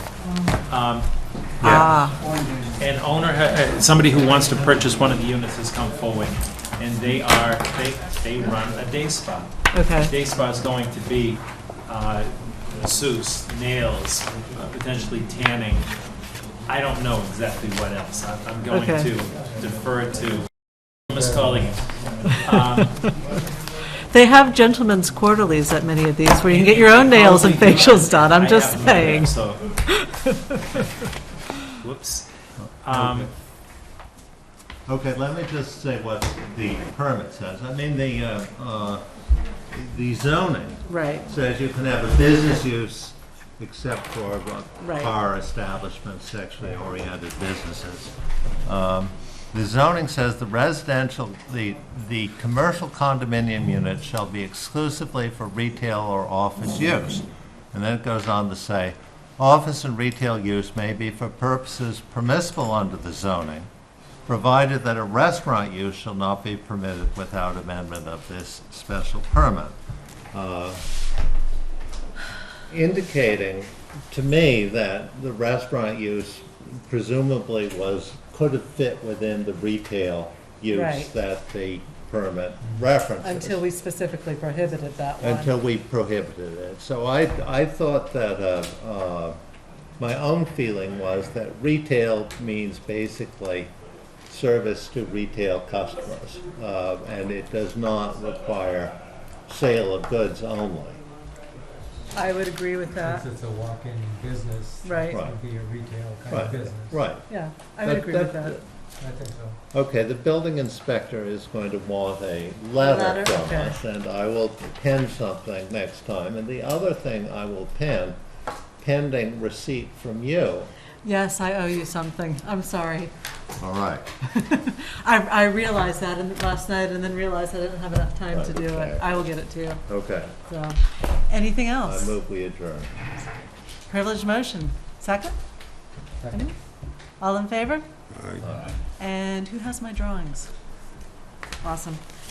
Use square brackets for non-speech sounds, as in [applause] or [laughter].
Um, Ah, An owner, ha- uh, somebody who wants to purchase one of the units has come forward, and they are, they, they run a day spa. okay. Day spa is going to be uh, masseuse, nails, uh, potentially tanning. I don't know exactly what else. I- I'm going Okay. to defer to Ms. Colligan. Um, They have gentlemen's quarterlies at many of these, where you can get your own nails and facials done, I'm I just have no saying. idea, so- [laughs] Whoops. Um, Okay, let me just say what the permit says. I mean, the, uh, uh, the zoning Right, says you can have a business use except for uh, Right. bar establishments, sexually oriented businesses. Um, The zoning says the residential, the, the commercial condominium unit shall be exclusively for retail or office use. And then it goes on to say, office and retail use may be for purposes permissible under the zoning, provided that a restaurant use shall not be permitted without amendment of this special permit Uh, indicating to me that the restaurant use presumably was, could have fit within the retail use Right. that the permit references. until we specifically prohibited that one. Until we prohibited it. So I, I thought that, uh, uh, my own feeling was that retail means basically service to retail customers. Uh, and it does not require sale of goods only. I would agree with Since it's a walk-in business. Right. It would be a retail kind of Right, business. right. yeah, That- that- I think so. Okay, the building inspector is going to want a letter Letter, from okay. us, and I will pin something next time. And the other thing I will pin, pending receipt from you. Yes, I owe you something, I'm sorry. All right. I, I realized that in- last night and then realized I didn't have enough time to do Okay. it. I will get it to you, Okay, so. Anything I else? move we adjourn. Privileged motion, second? Second. All in favor? And who has my drawings? Awesome.